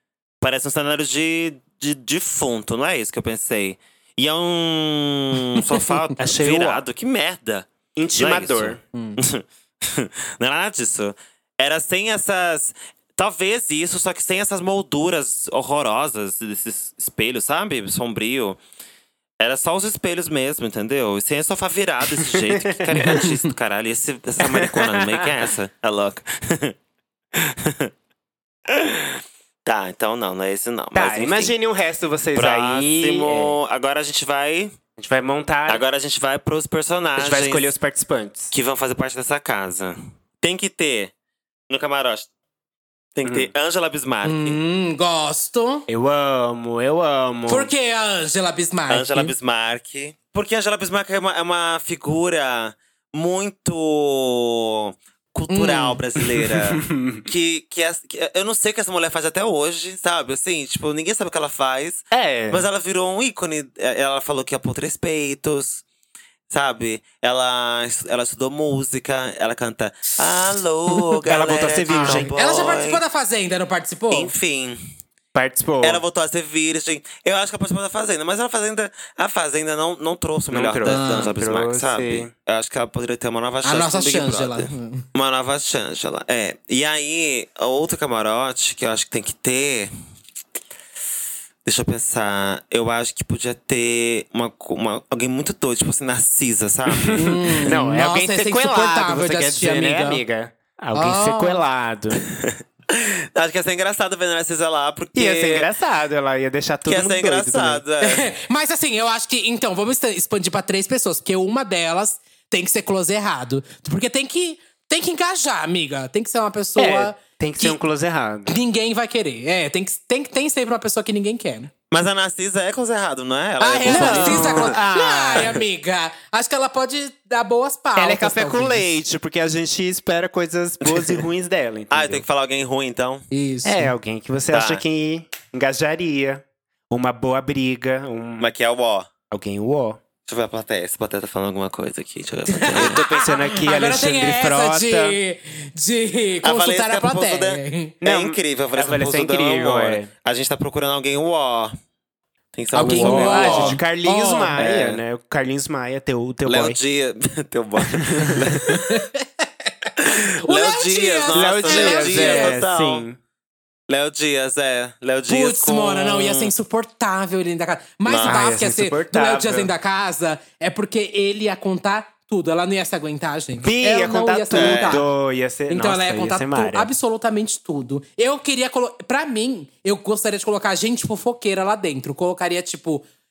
Parece um cenário de, de defunto, não é isso que eu pensei. E é um sofá Achei o- virado, que merda. Intimador. Não é, isso. Não é nada disso. Era sem essas. Talvez isso, só que sem essas molduras horrorosas desses espelhos, sabe? Sombrio. Era só os espelhos mesmo, entendeu? E sem sofá virado desse jeito. que caricatice do caralho. E esse- essa maricona no meio, quem é essa? É louca. tá, então não, não é esse não. Tá, Mas, enfim. imagine o resto vocês aí. É. Próximo. Agora a gente vai. A gente vai montar. Agora a gente vai pros a personagens gente vai escolher os participantes. que vão fazer parte dessa casa. Tem que ter no camarote. Tem que ter Angela Bismarck. Hum, gosto. Eu amo, eu amo. Por que a Angela Bismarck? Angela Bismarck. Porque Angela Bismarck é uma, é uma figura muito cultural brasileira. que, que, as- que- eu não sei o que essa mulher faz até hoje, sabe? Assim, tipo, ninguém sabe o que ela faz. É. Mas ela virou um ícone. É, Ela falou que ia pôr três peitos. Sabe? Ela, ela estudou música, ela canta. Alô, galera. Ela voltou a ser de virgem. cowboy." Ela já participou da Fazenda, não participou? Enfim, Participou. ela voltou a ser virgem. Eu acho que ela participou da Fazenda, mas a Fazenda, a Fazenda não, não trouxe o Não melhor trouxe. da Angela Bismarck, Trouxe. sabe? Eu acho que ela poderia ter uma nova chance. a nossa no Big Shangela. Brother. Uma nova Shangela, é. E aí, outro camarote que eu acho que tem que ter. Deixa eu pensar. Eu acho que podia ter uma, uma- alguém muito doido, tipo assim, Narcisa, sabe? Não, é Nossa, alguém essa é sequelado. insuportável Você de quer assistir, dizer, né, amiga? amiga? Alguém Ah. sequelado. acho que ia ser engraçado ver a Narcisa lá, porque. Ia ser engraçado, ela ia deixar tudo Ia ser engraçado, é. Mas assim, eu acho que. Então, vamos expan- expandir pra três pessoas, porque uma delas tem que ser close errado. Porque tem que, tem que engajar, amiga. Tem que ser uma pessoa. É, tem que ser um close errado. Ninguém vai querer. É, tem, que, tem, tem sempre uma pessoa que ninguém quer. né? Mas a Narcisa é coisa errada, não é? Ela Ah, é, bolsonarista. não. Narcisa Close. Ah. Ai, amiga. Acho que ela pode dar boas pautas. Ela é café com talvez. leite, porque a gente espera coisas boas e ruins dela, entendeu? Ah, tem que falar alguém ruim, então. Isso. É, alguém que você Tá. acha que engajaria. Uma boa briga, um... Mas que é o ó. Deixa alguém uó. eu ver a plateia. Essa plateia tá falando alguma coisa aqui. Deixa eu ver a plateia. Tô pensando aqui, Agora Alexandre tem essa Frota. de, de A consultar Valesca é a, Poço da- plateia. Não, é incrível, a a Valesca Valesca é Poço da incrível, Amor. é. A gente tá procurando alguém ó. Tem que ser Alguém alguém Ó, Ó, ah, ó. gente, Carlinhos ó. Maia, É. né? O Carlinhos Maia, teu, teu Léo boy. Dias. Teu boy. O Léo Dias, nossa, Léo Léo Dias, Dias, é, total. sim. Léo Dias, é. Léo Dias. Putz, com... Mona, não, ia ser insuportável ele dentro da casa. Mas o Nossa, bafo ia que ia ser ser do Léo insuportável. Dias dentro da casa é porque ele ia contar tudo. Ela não ia se aguentar, gente. Bi, ela ia não contar ia se aguentar. tudo. Ia ser, Então nossa, ela ia contar ser tu- mara. absolutamente tudo. Eu queria colocar. Pra mim, eu gostaria de colocar gente fofoqueira lá dentro. Colocaria, tipo.